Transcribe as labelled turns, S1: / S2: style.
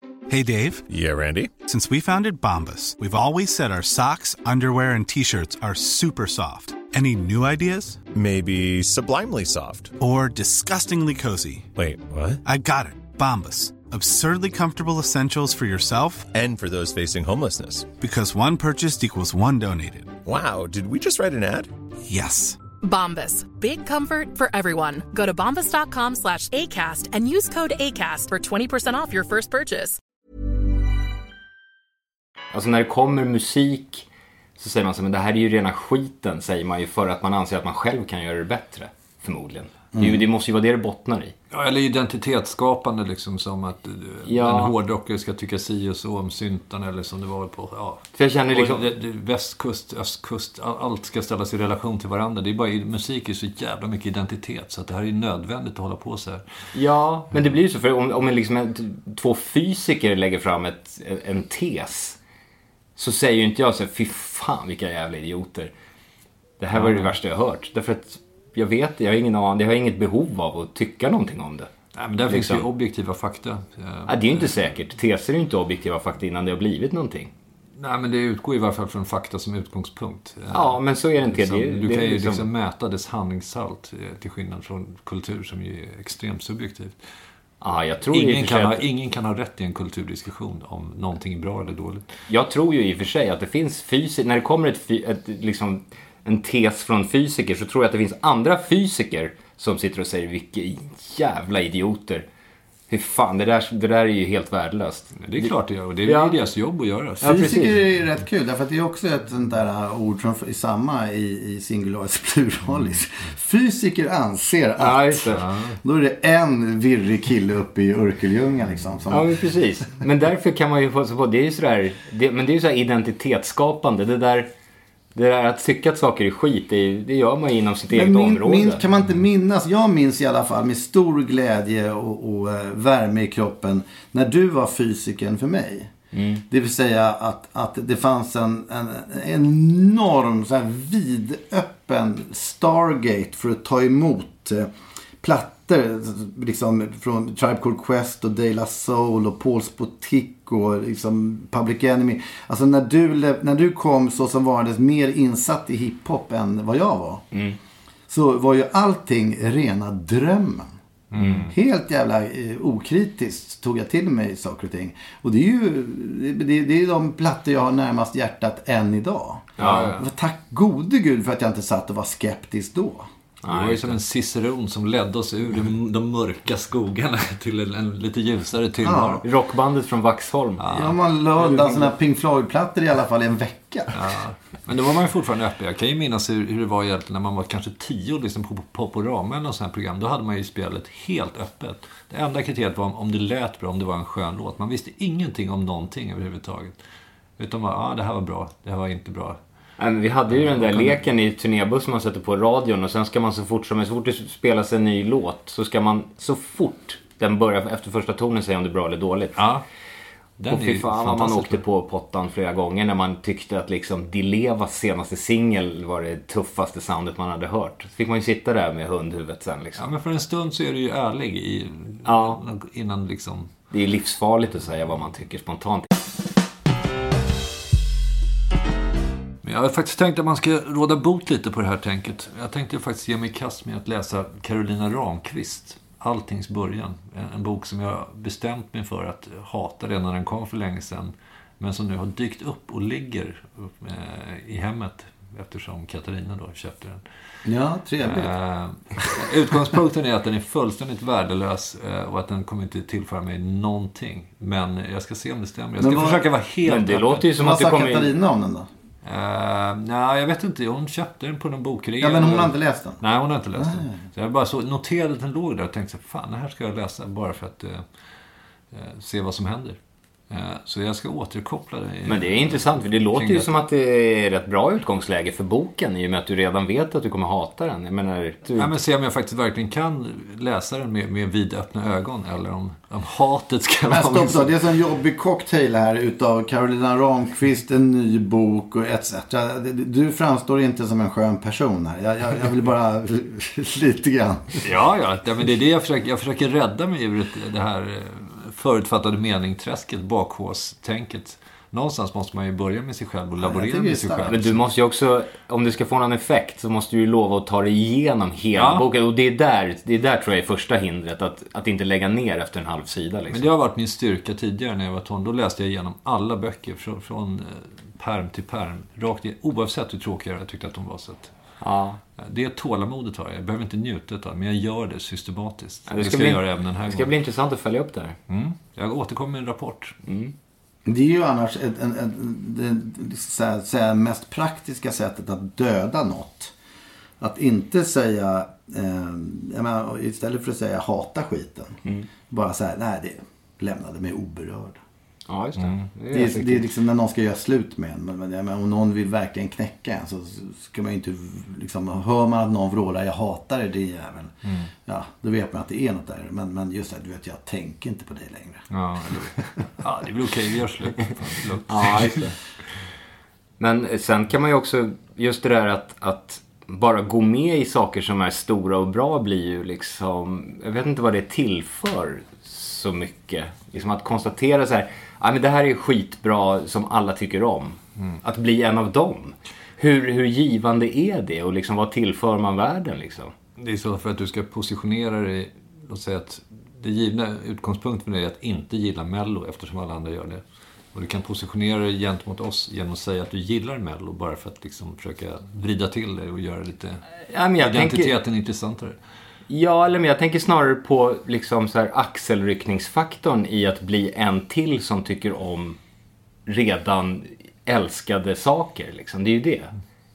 S1: Hey Dave,
S2: Yeah, Randy.
S1: since we founded Bombus, we've always said our socks, underwear, and t-shirts are super soft. Any new ideas?
S2: Maybe sublimely soft.
S1: Or disgustingly cozy?
S2: Wait, what?
S1: I got it. Bombus. Absurdly comfortable essentials for yourself
S2: And for those facing homelessness.
S1: because one purchased equals one donated.
S2: Wow, did we just write an ad?
S1: Yes.
S3: Bombas. Big comfort for everyone. Go to bombas.com slash ACAST and use code ACAST for 20% off your first purchase.
S4: Alltså när det kommer musik så säger man så men det här är ju rena skiten säger man ju för att man anser att man själv kan göra det bättre. Förmodligen. Ju, det måste ju vara det det bottnar i.
S5: Ja, eller identitetsskapande liksom som att eh,
S4: Ja.
S5: en hårdrockare ska tycka si och så om syntarna eller som det var på... Ja.
S4: För jag känner liksom-
S5: Och det, det, västkust, östkust, all- allt ska ställas i relation till varandra. Det är bara, musik är så jävla mycket identitet så att det här är nödvändigt att hålla på så här.
S4: Ja, men det blir ju så. För om, om en liksom en, två fysiker lägger fram ett, en tes så säger ju inte jag så här, fy fan vilka jävla idioter. Det här var det värsta jag hört. Därför att jag vet, jag har ingen aning, jag har inget behov av att tycka någonting om det.
S5: Nej, men där finns
S4: Liksom.
S5: ju objektiva fakta.
S4: Ja, det är ju inte säkert. Teser är ju inte objektiva fakta innan det har blivit någonting.
S5: Nej, men det utgår i varje fall från fakta som utgångspunkt.
S4: Ja, men så är det inte.
S5: Liksom,
S4: Det-
S5: du
S4: det är
S5: kan ju
S4: liksom-
S5: liksom mäta dess handlingshalt eh, till skillnad från kultur som ju är extremt subjektivt.
S4: Ja, jag tror
S5: Ingen kan, ha,
S4: att-
S5: ingen kan ha rätt i en kulturdiskussion om någonting är bra eller dåligt.
S4: Jag tror ju i och för sig att det finns fysiker, när det kommer ett, ett, liksom, en tes från fysiker så tror jag att det finns andra fysiker som sitter och säger vilka jävla idioter. Hur fan, det där, det där är ju helt värdelöst.
S5: Det är klart det gör och det är
S4: Ja.
S5: deras jobb att göra.
S4: Ja.
S6: Fysiker är ju rätt kul, därför att det är också ett sånt där ord som är samma i, i singularis pluralis. Fysiker anser att...
S4: Ja.
S6: Då är det en virrig kille uppe i Örkelljunga liksom. Som,
S4: Ja, men precis. Men därför kan man ju få det är ju sådär, det, men det är ju sådär identitetsskapande. Det där, det där att tycka att saker är skit, det, det gör man ju inom sitt eget
S6: min,
S4: område.
S6: min, kan man inte minnas, jag minns i alla fall med stor glädje och, och eh, värme i kroppen när du var fysikern för mig.
S4: Mm.
S6: Det vill säga att, att det fanns en, en enorm så här vidöppen Stargate för att ta emot eh, plattor liksom, från Tribe Called Quest och De La Soul och Paul Spotik och liksom Public Enemy. Alltså när du, när du kom så som varandes mer insatt i hiphop än vad jag var. Så var ju allting rena drömmen. Helt jävla eh, okritiskt tog jag till mig saker och ting. Och det är ju det, det är de plattor jag har närmast hjärtat än idag.
S4: Ja,
S6: Tack gode gud för att jag inte satt och var skeptisk då.
S5: Det var ju som en ciceron som ledde oss ur de, de mörka skogarna till en, en lite ljusare tillvaro.
S4: Rockbandet från Vaxholm.
S6: Ja, man la undan sådana Pink Floyd-plattor i alla fall i en vecka.
S5: Men då var man ju fortfarande öppen. Jag kan ju minnas hur, hur det var egentligen när man var kanske tio och liksom på Poporama eller något sånt här program. Då hade man ju spelet helt öppet. Det enda kriteriet var om, om det lät bra, om det var en skön låt. Man visste ingenting om någonting överhuvudtaget. Utan bara, ah, det här var bra, det här var inte bra.
S4: Men Vi hade ju den där leken i turnébussen man sätter på radion och sen ska man så fort som så fort det spelas en ny låt så ska man så fort den börjar efter första tonen säga om det är bra eller dåligt.
S5: Ja. Den
S4: och fy fan vad man åkte på pottan flera gånger när man tyckte att liksom Dilevas senaste singel var det tuffaste soundet man hade hört. Så fick man ju sitta där med hundhuvudet sen liksom.
S5: Ja, men för en stund så är du ju ärlig i,
S4: Ja.
S5: innan liksom...
S4: Det är livsfarligt att säga vad man tycker spontant.
S5: Jag har faktiskt tänkt att man ska råda bot lite på det här tänket. Jag tänkte faktiskt ge mig i kast med att läsa Carolina Ramqvist. Alltings början. En, bok som jag bestämt mig för att hata redan när den kom för länge sedan. Men som nu har dykt upp och ligger eh, i hemmet. Eftersom Katarina då köpte den.
S6: Ja, trevligt.
S5: Eh, utgångspunkten är att den är fullständigt värdelös eh, och att den kommer inte tillföra mig någonting. Men jag ska se om det stämmer. Jag ska
S6: vad-
S5: försöka vara helt
S4: Men det
S5: öppen.
S4: låter ju som
S6: Vad
S4: att det
S6: sa
S4: kommer in...
S6: Katarina om den då?
S5: Uh, nej, jag vet inte. Hon köpte den på någon bokrea.
S6: Ja, men hon har inte läst den?
S5: Nej, hon har inte läst den. Så jag bara så noterade att den låg där och tänkte så fan, det här ska jag läsa bara för att eh, eh, se vad som händer. Eh, så jag ska återkoppla det. i-
S4: Men det är intressant för det låter ju
S5: det.
S4: som att det är rätt bra utgångsläge för boken i och med att du redan vet att du kommer hata den. Jag menar, du...
S5: Ja, men se om jag faktiskt verkligen kan läsa den med, med vidöppna ögon eller om, om hatet ska
S6: Men
S5: vara
S6: stopp då, det är en jobbig cocktail här utav Carolina Ramqvist, en ny bok och etc. Du framstår inte som en skön person här. Jag, jag, jag vill bara lite grann.
S5: Ja, ja. ja men det är det jag försöker, jag försöker rädda mig ur det här eh, förutfattade meningträsket, bakhåstänket. Någonstans måste man ju börja med sig själv och laborera med sig själv.
S4: Men du måste ju också, om det ska få någon effekt, så måste du ju lova att ta dig igenom hela
S5: Ja.
S4: boken. Och det är, där, det är där tror jag är första hindret, att, att inte lägga ner efter en halv sida. Liksom.
S5: Men det har varit min styrka tidigare när jag var ton. Då läste jag igenom alla böcker från, från eh, perm till perm. Rakt in, oavsett hur tråkiga jag tyckte att de var. Så att,
S4: Ja.
S5: det tålamodet har jag. Jag behöver inte njuta av det, men jag gör det systematiskt.
S4: Ja,
S5: det, ska
S4: bli,
S5: jag göra även den här
S4: det ska
S5: gången.
S4: bli intressant att följa upp det här.
S5: Mm. Jag återkommer med en rapport.
S6: Det är ju annars ett, en, en, det så här, så här, mest praktiska sättet att döda något. Att inte säga, eh, jag menar, istället för att säga hata skiten. Bara säga, nej det lämnade mig oberörd.
S4: Ja, just det.
S5: Mm.
S4: Det är
S6: Det är,
S4: effektivt.
S6: det är liksom när någon ska göra slut med en. Men, men, om någon vill verkligen knäcka en så ska man ju inte liksom, hör man att någon vrålar jag hatar dig din jävel. Ja, då vet man att det är något där. Men, men just det, du vet jag tänker inte på dig längre.
S5: Ja, eller- ja det är väl okej. Vi gör slut.
S4: Ja, just det. Men sen kan man ju också, just det där att, att bara gå med i saker som är stora och bra blir ju liksom, jag vet inte vad det tillför så mycket. Liksom att konstatera så här, ja men det här är skitbra som alla tycker om. Att bli en av dem. Hur, hur givande är det och liksom vad tillför man världen liksom?
S5: Det är så för att du ska positionera dig, låt säga att det givna utgångspunkten dig är att inte gilla Mello eftersom alla andra gör det. Och du kan positionera dig gentemot oss genom att säga att du gillar Mello bara för att liksom försöka vrida till det och göra lite
S4: Ja,
S5: identiteten
S4: tänker,
S5: intressantare.
S4: Ja, eller men jag tänker snarare på liksom så här axelryckningsfaktorn i att bli en till som tycker om redan älskade saker. Liksom. Det är ju det.